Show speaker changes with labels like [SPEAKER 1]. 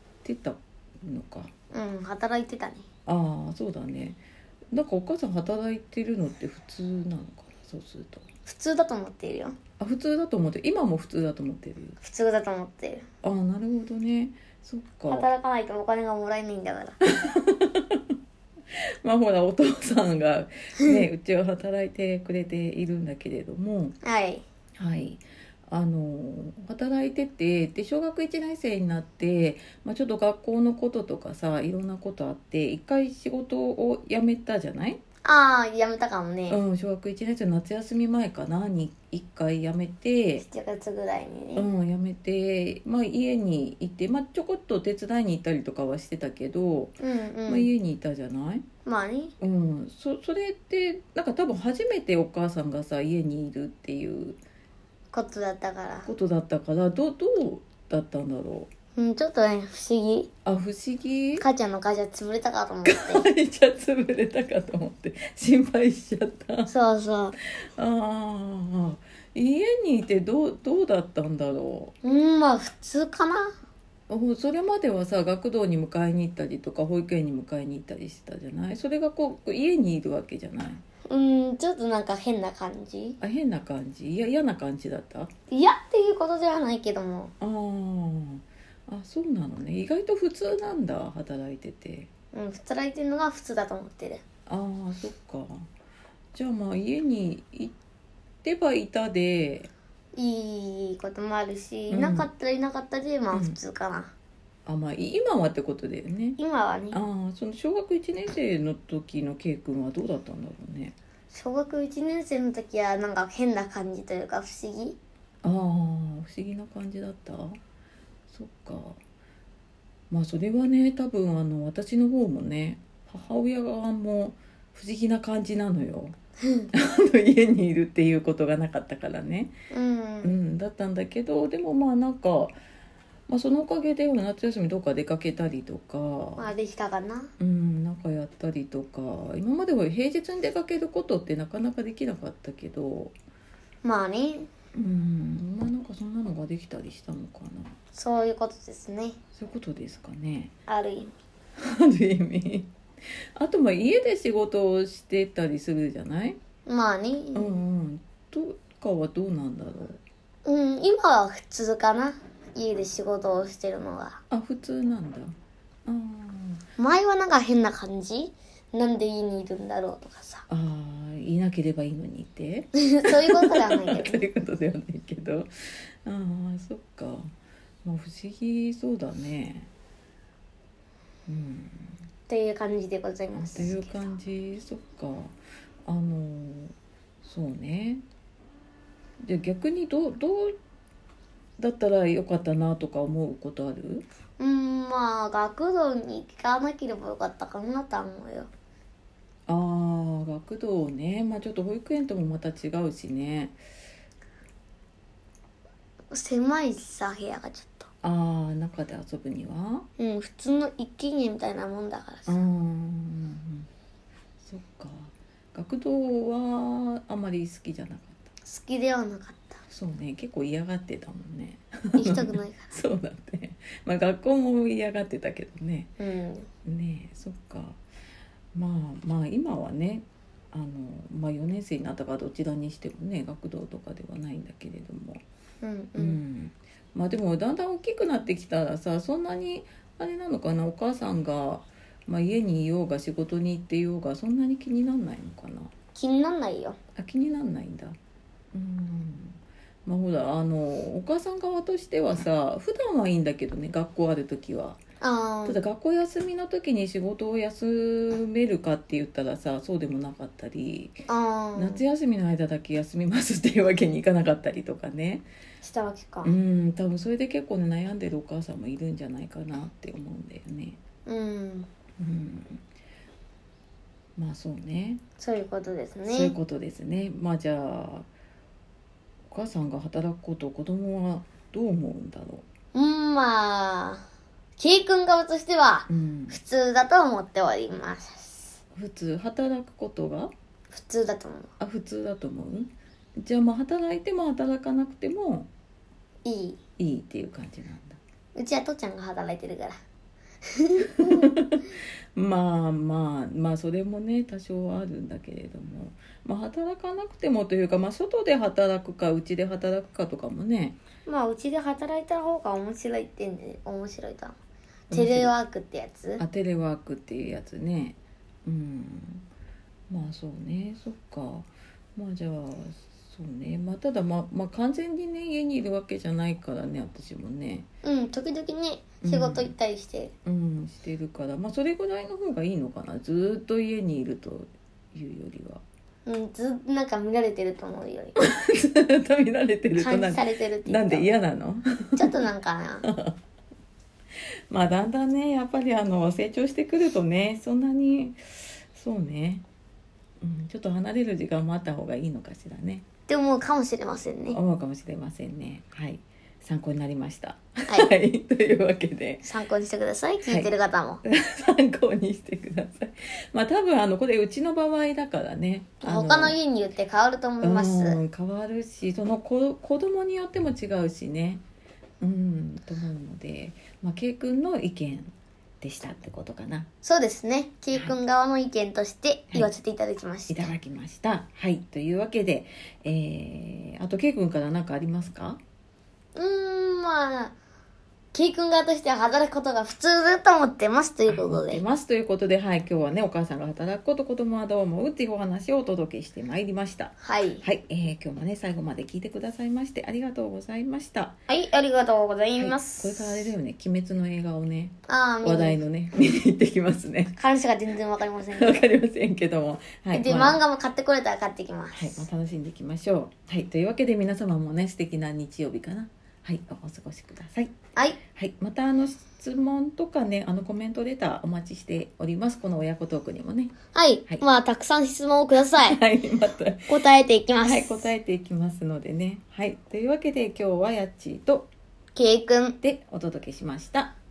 [SPEAKER 1] てたのか
[SPEAKER 2] うん、働いてたね。
[SPEAKER 1] ああそうだねなんかお母さん働いてるのって普通なのかなそうすると。
[SPEAKER 2] 普通だと思っているよ。
[SPEAKER 1] あ普通だと思ってる今も普通だと思ってる
[SPEAKER 2] 普通だと思っている。
[SPEAKER 1] あなるほどねそっか
[SPEAKER 2] 働かないとお金がもらえないんだから。
[SPEAKER 1] まあほらお父さんがねうちは働いてくれているんだけれども
[SPEAKER 2] はい。
[SPEAKER 1] はいあの働いててで小学1年生になって、まあ、ちょっと学校のこととかさいろんなことあって一回仕事を辞めたじゃない、
[SPEAKER 2] ああ、やめたかもね。
[SPEAKER 1] うん、小学1年生の夏休み前かなに一回辞めて
[SPEAKER 2] 7月ぐらいにね。
[SPEAKER 1] うん、やめて、まあ、家にいて、まあ、ちょこっと手伝いに行ったりとかはしてたけど、
[SPEAKER 2] うん
[SPEAKER 1] まあ、
[SPEAKER 2] うん。
[SPEAKER 1] 家にいたじゃない、
[SPEAKER 2] まあね。
[SPEAKER 1] うん、そそれってなんか多分初めてお母さんがさ家にいるっていう
[SPEAKER 2] ことだったから。
[SPEAKER 1] ことだったからどうどうだったんだろう
[SPEAKER 2] うん、ちょっとね、不思議。
[SPEAKER 1] あ不思議
[SPEAKER 2] 母ちゃんの会社潰れたかと思って
[SPEAKER 1] 会社潰れたかと思って心配しちゃったあ
[SPEAKER 2] そうそう
[SPEAKER 1] あ家にいてどうどうだったんだろう
[SPEAKER 2] うんまあ普通かな
[SPEAKER 1] おそれまではさ学童に迎えに行ったりとか保育園に迎えに行ったりしてたじゃないそれがこう家にいるわけじゃない
[SPEAKER 2] うんちょっとなんか変な感じ
[SPEAKER 1] あ変な感じいや嫌な感じだったあ
[SPEAKER 2] 嫌っていうことではないけども
[SPEAKER 1] ーあそうなのね意外と普通なんだ働いてて
[SPEAKER 2] うん働いてるのが普通だと思ってる
[SPEAKER 1] ああそっかじゃあまあ家に行ってはいたで
[SPEAKER 2] いいこともあるし、
[SPEAKER 1] うん
[SPEAKER 2] なかったらいなかったでま
[SPEAKER 1] う
[SPEAKER 2] あ
[SPEAKER 1] ん
[SPEAKER 2] 普通かな、
[SPEAKER 1] あまあ今はってことだよね
[SPEAKER 2] 今はね
[SPEAKER 1] ああその小学1年生の時の K 君はどうだったんだろうね
[SPEAKER 2] 小学1年生の時はなんか変な感じというか不思議
[SPEAKER 1] ああ不思議な感じだったそっかまあそれはね多分あの私の方もね母親側も不思議な感じなのよ あの家にいるっていうことがなかったからね、う
[SPEAKER 2] う
[SPEAKER 1] んん、だったんだけどでもまあなんか、まあ、そのおかげで夏休みどっか出かけたりとか、
[SPEAKER 2] まあできたかな
[SPEAKER 1] うん、なんかやったりとか今までは平日に出かけることってなかなかできなかったけど、
[SPEAKER 2] まあね
[SPEAKER 1] うん、まあなんかそんなのができたりしたのかな。
[SPEAKER 2] そういうことですね
[SPEAKER 1] そういうことですかね。
[SPEAKER 2] ある意味
[SPEAKER 1] ある意味。あとまあ家で仕事をしてたりするじゃない？
[SPEAKER 2] まあね
[SPEAKER 1] うんうん。とかはどうなんだろう。
[SPEAKER 2] うん、今は普通かな家で仕事をしてるのが
[SPEAKER 1] あ普通なんだ。あー
[SPEAKER 2] 前はなんか変な感じなんで家にいるんだろうとかさ
[SPEAKER 1] あーいなければいいのにって。
[SPEAKER 2] そういうことではな
[SPEAKER 1] あ
[SPEAKER 2] い
[SPEAKER 1] と
[SPEAKER 2] けど
[SPEAKER 1] いうことではないけど。ああそっか。まあ不思議そうだね。うん。
[SPEAKER 2] という感じでございま
[SPEAKER 1] っ
[SPEAKER 2] す
[SPEAKER 1] ていう感じそっかあのそうねで逆にどうどうだったらよかったなとか思うことある
[SPEAKER 2] うんまあ学童に行かなければよかったかなとは思うよ
[SPEAKER 1] あー学童ねまあちょっと保育園ともまた違うしね
[SPEAKER 2] 狭いしさ部屋がちょっと
[SPEAKER 1] あー中で遊ぶには
[SPEAKER 2] うん普通の一軒家みたいなもんだから
[SPEAKER 1] う
[SPEAKER 2] さ
[SPEAKER 1] んそっか学童はあまり好きじゃなかった
[SPEAKER 2] 好きではな かった
[SPEAKER 1] そうね結構嫌がってたもんね
[SPEAKER 2] 行きたくないか
[SPEAKER 1] そうだねまあ学校も嫌がってたけどね
[SPEAKER 2] らうん
[SPEAKER 1] ねえそっかまあまあ今はねああの、まあ、4年生になったかどちらにしてもね学童とかではないんだけれども、
[SPEAKER 2] うん
[SPEAKER 1] う
[SPEAKER 2] うん
[SPEAKER 1] んまあ、でもだんだん大きくなってきたらさそんなにあれなのかなお母さんが、まあ、家にいようが仕事に行っていようがそんなに気になんないのかな
[SPEAKER 2] 気になんないよ
[SPEAKER 1] あ気になんないんだうんまあほらあのお母さん側としてはさ普段はいいんだけどね学校ある時は
[SPEAKER 2] あ
[SPEAKER 1] た
[SPEAKER 2] ー
[SPEAKER 1] だ学校休みの時に仕事を休めるかって言ったらさそうでもなかったり
[SPEAKER 2] あ
[SPEAKER 1] 夏
[SPEAKER 2] ー
[SPEAKER 1] 休みの間だけ休みますっていうわけにいかなかったりとかね
[SPEAKER 2] したわけか
[SPEAKER 1] うん多分それで結構ね悩んでるお母さんもいるんじゃないかなって思うんだよね
[SPEAKER 2] うん
[SPEAKER 1] うんまあそうね
[SPEAKER 2] そういうことです
[SPEAKER 1] そういう
[SPEAKER 2] ね
[SPEAKER 1] ことですねまあじゃあお母さんが働くことを子供はどう思うんだろ
[SPEAKER 2] うんまあ K 君側としては
[SPEAKER 1] う、うん、
[SPEAKER 2] 普通だと思っております
[SPEAKER 1] 普通働くことが
[SPEAKER 2] 普通だと思う
[SPEAKER 1] あ普通だと思うじゃあまあ働いても働かなくても
[SPEAKER 2] いい
[SPEAKER 1] いいっていう感じなんだ
[SPEAKER 2] うちは父ちゃんが働いてるから
[SPEAKER 1] まあまあまあそれもね多少はあるんだけれども、まあ、働かなくてもというか、まあ、外で働くかうちで働くかとかもね
[SPEAKER 2] まあうちで働いた方が面白いってんで面白いと思う
[SPEAKER 1] 面白
[SPEAKER 2] テ
[SPEAKER 1] い
[SPEAKER 2] レワークってやつ
[SPEAKER 1] あテレワークっていうやつねうんまあそうねそっかまあじゃあそうねまあただまあ、まあ、完全にね家にいるわけじゃないからね私もね
[SPEAKER 2] うん時々ね仕事行ったりして、
[SPEAKER 1] うんしてるからまあそれぐらいの方がいいのかなずーっと家にいるというよりは
[SPEAKER 2] うんずなんか見られてると思うより
[SPEAKER 1] ずーっと見られてると
[SPEAKER 2] 感
[SPEAKER 1] な
[SPEAKER 2] じ
[SPEAKER 1] ん
[SPEAKER 2] されてるっていうか
[SPEAKER 1] なんで嫌なの
[SPEAKER 2] ちょっとなんかな
[SPEAKER 1] まあだんだんねやっぱりあの成長してくるとねそんなにそうね、うん、ちょっと離れる時間もあった方がいいのかしらね
[SPEAKER 2] って思うかもしれませんね
[SPEAKER 1] 思うかもしれませんねはい参考になりました
[SPEAKER 2] はい
[SPEAKER 1] はい というわけで
[SPEAKER 2] 参考にしてください聞いてる方も、
[SPEAKER 1] 参考にしてくださいまあ多分あのこれうちの場合だからねあ
[SPEAKER 2] 他の家によって変わると思います、
[SPEAKER 1] うん変わるしその子子供によっても違うしねうんと思うので、まあ、K 君の意見でしたってことかな
[SPEAKER 2] そうですね K 君側の意見として言わせていただきまし
[SPEAKER 1] い
[SPEAKER 2] た、
[SPEAKER 1] ただきました。はい、というわけで、えー、あと K 君から何かありますか？
[SPEAKER 2] うーんまあ K 君側としては働くことが普通だと思ってますということ
[SPEAKER 1] 思って
[SPEAKER 2] で
[SPEAKER 1] ますということで、はい、今日はねお母さんが働くこと、子供はどう思うっていうお話をお届けしてまいりました。
[SPEAKER 2] はい
[SPEAKER 1] はい、えー、今日もね最後まで聞いてくださいましてありがとうございました。
[SPEAKER 2] はい、ありがとうござい
[SPEAKER 1] はい、こ
[SPEAKER 2] ま
[SPEAKER 1] れ
[SPEAKER 2] す。
[SPEAKER 1] からあれだよね、鬼滅の映画をね
[SPEAKER 2] ああ、
[SPEAKER 1] 話題
[SPEAKER 2] の。
[SPEAKER 1] のね見に行ってきますね。
[SPEAKER 2] 感謝が全然わかりません。
[SPEAKER 1] わかりませんけども、はい、
[SPEAKER 2] で、
[SPEAKER 1] まあ
[SPEAKER 2] 漫画も買ってこれたら買ってきま。
[SPEAKER 1] はい、ますあ、楽しんでいきましょう。はい、というわけで皆様もね素敵な日曜日かな。はい、お過ごしください。
[SPEAKER 2] はい、
[SPEAKER 1] はい、またあの質問とかね、あのコメントレターお待ちしております。この親子トークにもね。
[SPEAKER 2] はい
[SPEAKER 1] はい、
[SPEAKER 2] まあ、たくさん質問をください。
[SPEAKER 1] はい、また。
[SPEAKER 2] 答えていきます。
[SPEAKER 1] はい、答えていきますのでね。はい、というわけで今日はやっちーと
[SPEAKER 2] けいくん、
[SPEAKER 1] でお届けしました。